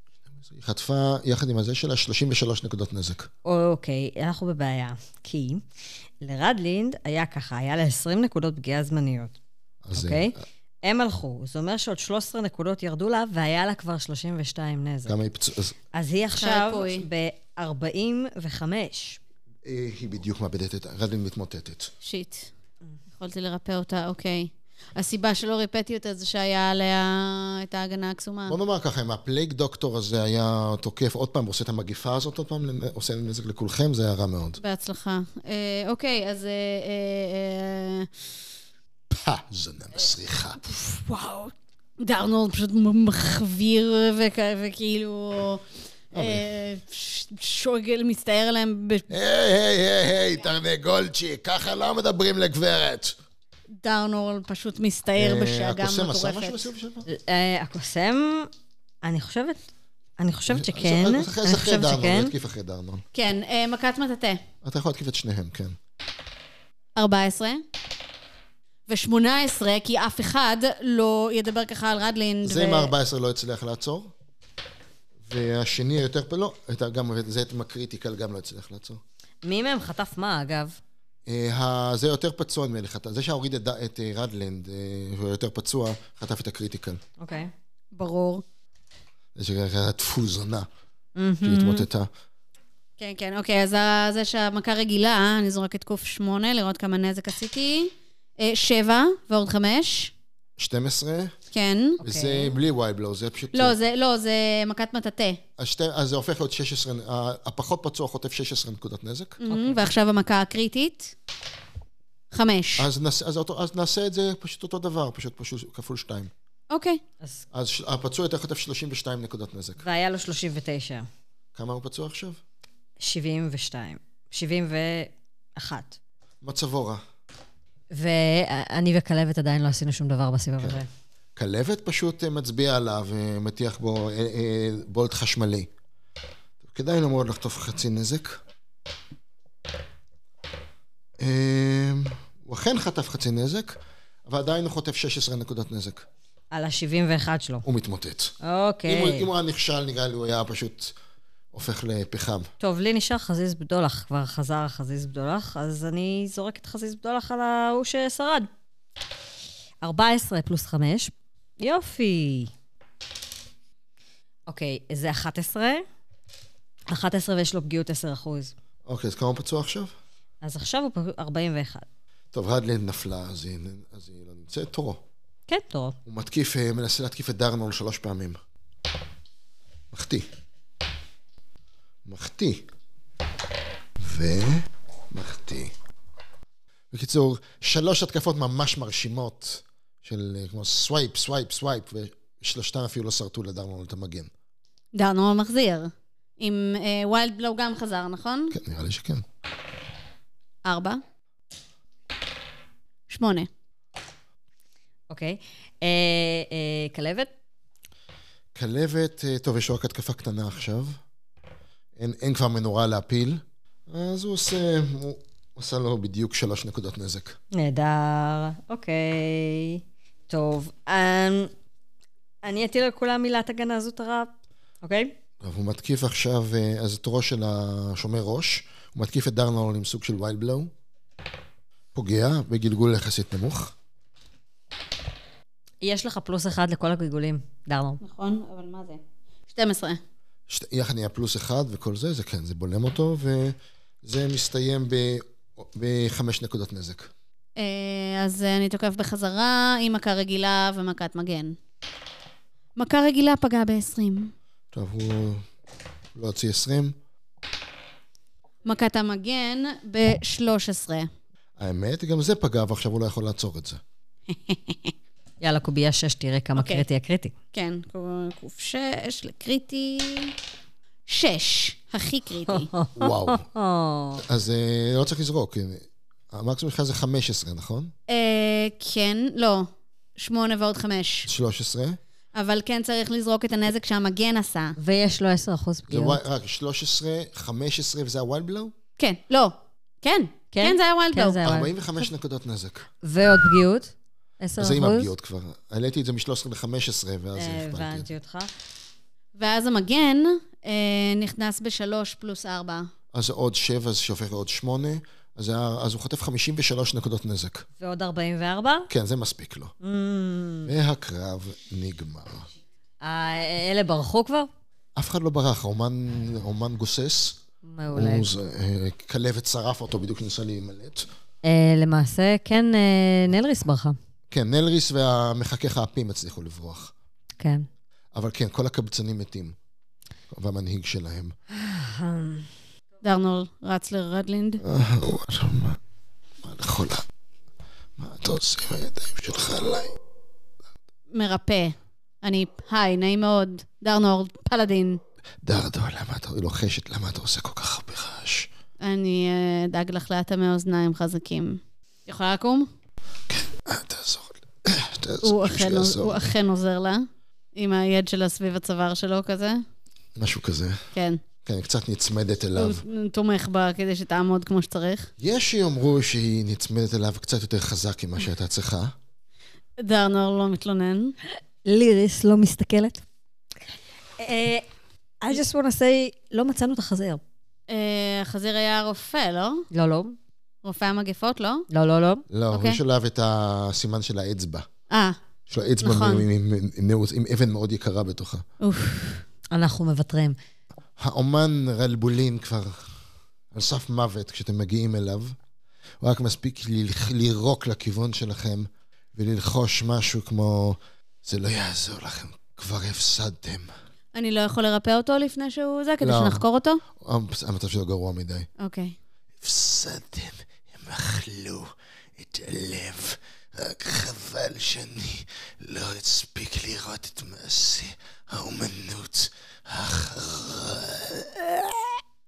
היא חטפה, יחד עם הזה שלה, 33 נקודות נזק. אוקיי, אנחנו בבעיה. כי לרדלינד היה ככה, היה לה 20 נקודות פגיעה זמניות, אז, אוקיי? אה, הם הלכו, זה אומר שעוד 13 נקודות ירדו לה, והיה לה כבר 32 נזק. כמה היא פצועה? אז, אז היא עכשיו ריפוי. ב-45. אה, היא בדיוק מאבדת את... רדלין מתמוטטת. שיט. יכולתי לרפא אותה, אוקיי. הסיבה שלא ריפאתי אותה זה שהיה עליה את ההגנה הקסומה. בוא נאמר ככה, אם הפלייג דוקטור הזה היה תוקף עוד פעם, עושה את המגפה הזאת עוד פעם, עושה נזק לכולכם, זה היה רע מאוד. בהצלחה. אה, אוקיי, אז... אה, אה, אה, פה, זונה מסריחה. וואו, דרנולד פשוט מחוויר וכ- וכאילו... אה, ש- שוגל מסתער עליהם ב... היי, היי, היי, היי, תרנגולצ'יק, ככה לא מדברים לגברת. אה, דרנולד פשוט מסתער אה, בשאגה הקוסם עשה משהו מטורפת. בסיבוב שעבר? אה, הקוסם, אני חושבת, אני חושבת שכן. אז- אז אחרי- כן. אני אז אחרי חושבת דרנון, שכן. הוא התקיף אחרי דרנון. כן, אה, מכת מטאטא. אתה יכול להתקיף את שניהם, כן. 14 ו-18, כי אף אחד לא ידבר ככה על רדלין. זה עם ה-14 לא הצליח לעצור. והשני היותר פ... לא, הייתה גם, זה עם הקריטיקל גם לא הצליח לעצור. מי מהם חטף מה, אגב? אה, ה- זה יותר פצוע נדמה לי, חטף- זה שהוריד את ד- את אה, רדלנד, אה, שהוא יותר פצוע, חטף את הקריטיקל. אוקיי. ברור. זה שקראת תפוזונה, שהתמוטטה. כן, כן, אוקיי, אז ה- זה שהמכה רגילה, אני זורקת קוף 8, לראות כמה נזק עשיתי. 7 ועוד 5, 12, כן. וזה בלי וואי בלו, זה פשוט... לא, זה, לא, זה מכת מטאטא. אז שתי- אז זה הופך להיות 16, ה- הפחות פצוע חוטף 16 נקודות נזק. אוקיי. ועכשיו המכה הקריטית. 5. אז נעשה- אז אותו- אז נעשה את זה פשוט אותו דבר, פשוט פשוט כפול 2. אוקיי. אז- אז ש- הפצוע יותר חוטף 32 נקודות נזק. והיה לו 39. כמה הוא פצוע עכשיו? 72. 71. מצבו רע. ואני וכלבת עדיין לא עשינו שום דבר בסיבוב הזה. כלבת פשוט אה, מצביע עליו, אה, מטיח בו אה, אה, בולט חשמלי. כדאי לו מאוד לחטוף חצי נזק. אמ, אה, הוא אכן חטף חצי נזק, אבל עדיין הוא חוטף 16 נקודות נזק. על ה-71 שלו. הוא מתמוטט. אם הוא- אוקיי. אם הוא היה נכשל, נראה לי הוא היה פשוט הופך לפחם. טוב, לי נשאר חזיז בדולח, כבר חזר החזיז בדולח, אז אני זורקת חזיז בדולח על ההוא ששרד. 14 פלוס 5. יופי. אוקיי, זה 11. 11 ויש לו פגיעות 10 אחוז. אוקיי, אז כמה הוא פצוע עכשיו? אז עכשיו הוא פג- 41. טוב, רדלין נפלה, אז היא, אז היא לא נמצאת. תורו. כן, טוב. הוא מתקיף, אה, מנסה להתקיף את דרנול שלוש פעמים. מחטיא. מחטיא. ומחטיא. בקיצור, שלוש התקפות ממש מרשימות, של אה, כמו סווייפ, סווייפ, סווייפ, ושלושתן אפילו לא שרטו לדרנול את המגן. דרנו מחזיר. עם ווילד בלו גם חזר, נכון? כן, נראה לי שכן. ארבע. שמונה. אוקיי. אה, אה, כלבת? כלבת, אה, טוב, יש לו רק התקפה קטנה עכשיו. אין, אין כבר מנורה להפיל, אז הוא עושה, הוא עושה לו בדיוק שלוש נקודות נזק. נהדר, אוקיי. טוב, אמ, אני אטיל על כולם מילת הגנה זוטרה, אוקיי? טוב, הוא מתקיף עכשיו, אה, אז את ראש של השומר ראש, הוא מתקיף את דרנול עם סוג של ווילד בלואו. פוגע בגלגול יחסית נמוך. יש לך פלוס אחד לכל הגלגולים, דרמור. נכון, אבל מה זה? 12. שת, יחד נהיה פלוס אחד וכל זה, זה כן, זה בולם אותו, וזה מסתיים ב... בחמש נקודות נזק. אה, אז אה, אני תוקף בחזרה עם מכה רגילה ומכת מגן. מכה רגילה פגעה ב-20. טוב, הוא לא הוציא 20. מכת המגן ב-13. האמת, גם זה פגע, ועכשיו הוא לא יכול לעצור את זה. יאללה, קובייה שש, תראה כמה אוקיי. קריטי הקריטי. כן, קוף שש, לקריטי. שש, הכי קריטי. וואו. או, אז אה, לא צריך לזרוק. אה, המקסימום שלך זה 15, נכון? אה, כן, לא. שמונה ועוד חמש. 13. אבל כן צריך לזרוק את הנזק שהמגן עשה. ויש לו 10 אחוז זה פגיעות. וואי- רק 13, 15, וזה הווילד בלואו? כן, לא. כן. כן? כן, זה היה ווילד כן, בלואו. זה היה- 45 נקודות נזק. ועוד פגיעות? 10 אחוז? אז עם הפגיעות כבר. העליתי את זה מ-13 ל-15, ואז הכפלתי את זה. אה, הבנתי אותך. ואז המגן אה, נכנס בשלוש פלוס ארבע. אז זה עוד 7, אז שהופך לעוד 8, אז זה היה- אז הוא חוטף 53 נקודות נזק. ועוד 44? כן, זה מספיק לו. Mm. והקרב נגמר. אה, אלה ברחו כבר? אף אחד לא ברח, האומן האומן גוסס. מעולה. הוא זה, אה, כלבת שרף אותו, בדיוק ניסה להימלט. אה, למעשה, כן, אה, נלריס ברחה. כן, נלריס והמחכך האפים הצליחו לברוח. כן. אבל כן, כל הקבצנים מתים. והמנהיג שלהם. דרנול רץ לרדלינד. אה, וואלה, מה- מה אני חולה? מה אתה עושה עם הידיים שלך עליי? מרפא. אני, היי, נעים מאוד. דרנול, פלאדין. דרדו, למה אתה... היא לוחשת, למה אתה עושה כל כך הרבה רעש? אני אה, אדאג לך לאטמי אוזניים חזקים. יכולה לקום? אה, תעזור לי. אה, הוא תעזור כאילו לי, אכן, שיעזור. הוא אכן עוזר לה, עם היד שלה סביב הצוואר שלו כזה. משהו כזה. כן. כן, היא קצת נצמדת אליו. הוא תומך בה כדי שתעמוד כמו שצריך. יש שיאמרו שהיא נצמדת אליו קצת יותר חזק ממה שהייתה צריכה. דרנור לא מתלונן. ליריס לא מסתכלת. אה, I just want to say, לא מצאנו את החזיר. אה, החזיר היה רופא, לא? לא, לא. רופא המגפות, לא? לא, לא, לא. לא, אבל אוקיי. יש עליו את הסימן של האצבע. אה, יש לו אצבע נכון. עם- עם- עם- עם נעוץ- עם אבן מאוד יקרה בתוכה. אוף. אנחנו מוותרים. האומן רלבולין כבר על סף מוות כשאתם מגיעים אליו. הוא רק מספיק ל- לירוק לכיוון שלכם וללחוש משהו כמו, זה לא יעזור לכם, כבר הפסדתם. אני לא יכול לרפא אותו לפני שהוא זה, כדי לא. שנחקור אותו? המצ- המצב שלו גרוע מדי. אוקיי. הפסדתם, הם אכלו את הלב. רק חבל שאני לא אספיק לראות את מעשה האומנות האחרון.